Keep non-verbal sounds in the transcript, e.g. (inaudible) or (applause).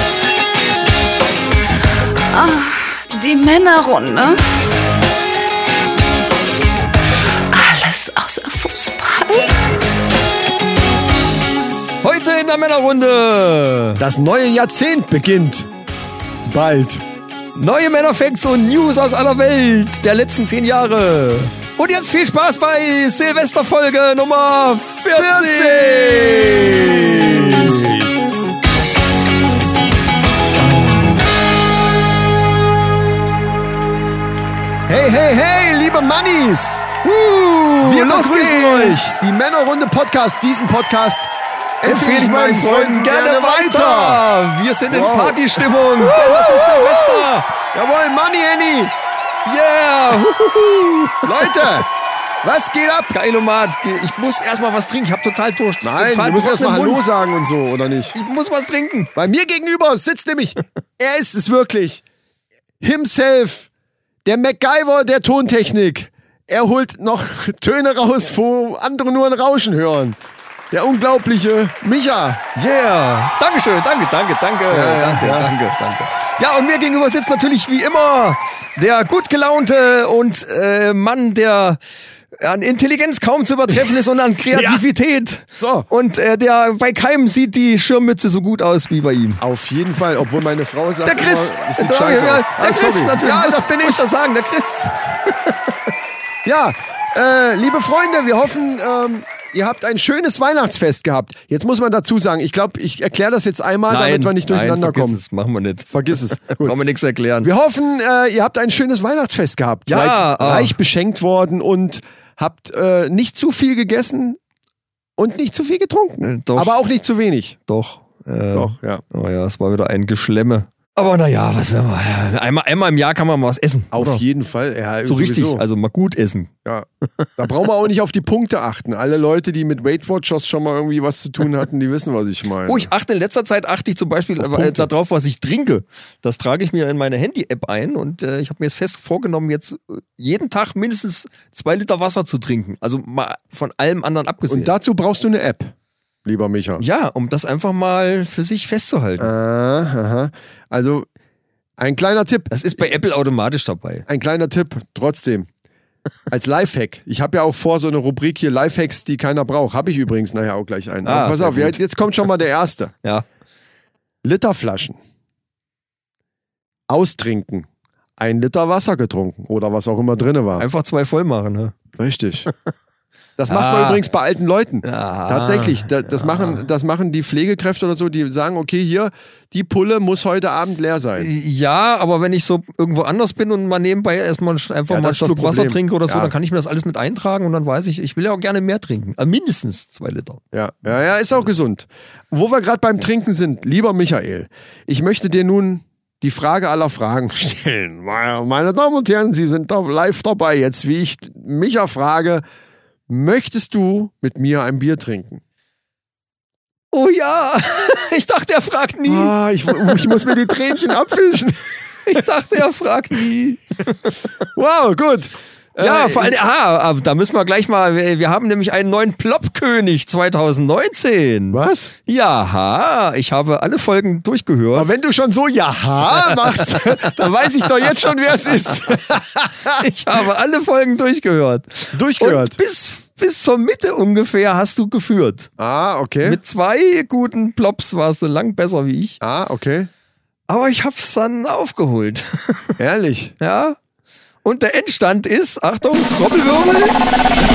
Die Männerrunde. Alles außer Fußball. Heute in der Männerrunde. Das neue Jahrzehnt beginnt. Bald. Neue Männerfacts und News aus aller Welt der letzten zehn Jahre. Und jetzt viel Spaß bei Silvesterfolge Nummer 40. Hey, hey, hey, liebe Mannis! Uh, Wir Oh, los begrüßen euch! geht's. Die Männerrunde Podcast, diesen Podcast Empfehle ich meinen Freunden gerne weiter. Wir sind in Wow. Partystimmung. Denn das ist Silvester. Jawohl, Money Annie! Yeah. (laughs) Leute, was geht ab? Geilomat. Ich muss erstmal was trinken. Ich habe total Durst. Nein, total du musst erstmal trockenen Hallo Mund. sagen und so, oder nicht? Ich muss was trinken. Bei mir gegenüber sitzt nämlich, (laughs) er ist es wirklich, himself, der MacGyver der Tontechnik. Er holt noch Töne raus, wo andere nur ein Rauschen hören. Der unglaubliche Micha. Yeah. Dankeschön. Danke, danke, danke. ja, danke, ja. danke, danke. Ja, und mir gegenüber sitzt natürlich wie immer der gut gelaunte und äh, Mann, der an Intelligenz kaum zu übertreffen ist und (laughs) an Kreativität. So. Und äh, der bei keinem sieht die Schirmmütze so gut aus wie bei ihm. Auf jeden Fall, obwohl meine Frau sagt, Der Chris, immer, es der, sieht scheiße aus. der Ah, Chris sorry. natürlich. Ja, muss, das bin muss ich. das sagen, der Chris. Ja, äh, liebe Freunde, wir hoffen, ähm, ihr habt ein schönes Weihnachtsfest gehabt. Jetzt muss man dazu sagen, ich glaube, ich erkläre das jetzt einmal, Ah, damit wir nicht durcheinander nein, vergiss kommen. Es, machen wir nicht. Vergiss es. Gut. Brauchen wir nichts erklären. Wir hoffen, äh, ihr habt ein schönes Weihnachtsfest gehabt. Ja, Seid ah. reich beschenkt worden und habt äh, nicht zu viel gegessen und nicht zu viel getrunken. Äh, doch. Aber auch nicht zu wenig. Doch. Äh, Doch, ja. Oh ja, es war wieder ein Geschlemme. Aber naja, was werden wir? Einmal, einmal im Jahr kann man mal was essen. Auf oder? jeden Fall. Ja, So richtig, sowieso. also mal gut essen. ja. (laughs) Da brauchen wir auch nicht auf die Punkte achten. Alle Leute, die mit Weight Watchers schon mal irgendwie was zu (laughs) tun hatten, die wissen, was ich meine. Oh, ich achte in letzter Zeit achte ich zum Beispiel äh, Punkte. darauf, was ich trinke. Das trage ich mir in meine Handy-App ein und äh, ich habe mir jetzt fest vorgenommen, jetzt äh, jeden Tag mindestens zwei Liter Wasser zu trinken. Also mal von allem anderen abgesehen. und dazu brauchst du eine App, lieber Micha. ja, um das einfach mal für sich festzuhalten. Ah, aha. Also, ein kleiner Tipp. Das ist bei Apple automatisch dabei. Ein kleiner Tipp, trotzdem. Als Lifehack. Ich habe ja auch vor so eine Rubrik hier Lifehacks, die keiner braucht. Habe ich übrigens nachher auch gleich einen. Ah, Aber pass sehr auf, jetzt, gut. jetzt kommt schon mal der erste. Ja. Literflaschen. Austrinken. Ein Liter Wasser getrunken oder was auch immer drinne war. Einfach zwei voll machen, ne? Richtig. (laughs) Das macht Ah. man übrigens bei alten Leuten. Ja. Tatsächlich, da, das, machen, das machen die Pflegekräfte oder so, die sagen, okay, hier, die Pulle muss heute Abend leer sein. Ja, aber wenn ich so irgendwo anders bin und mal nebenbei erstmal sch- Ja, einfach mal einen das ist das Schluck Wasser Problem. trinke oder so, Ja. dann kann ich mir das alles mit eintragen und dann weiß ich, ich will ja auch gerne mehr trinken. Äh, mindestens zwei Liter. Ja, ja, ja, ist auch gesund. Wo wir gerade beim Trinken sind, lieber Michael, ich möchte dir nun die Frage aller Fragen (laughs) stellen. Meine meine Damen und Herren, Sie sind da live dabei jetzt, wie ich Micha frage, möchtest du mit mir ein Bier trinken? Oh ja, (laughs) ich dachte, er fragt nie. Ah, ich, ich muss mir die Tränchen abwischen. Ich dachte, er fragt nie. (laughs) Wow, gut. Ja, Äh, vor allem, aha, aber da müssen wir gleich mal, wir wir haben nämlich einen neuen Ploppkönig 2019. Was? Ja, ha, ich habe alle Folgen durchgehört. Aber wenn du schon so Jaha machst, (laughs) dann weiß ich doch jetzt schon, wer es ist. Ich habe alle Folgen durchgehört. Und Durchgehört. bis, bis zur Mitte ungefähr hast du geführt. Ah, okay. Mit zwei guten Plops warst du lang besser wie ich. ah, okay. Aber ich hab's dann aufgeholt. (laughs) Ehrlich. ja. Und der Endstand ist, Achtung, Trommelwirbel.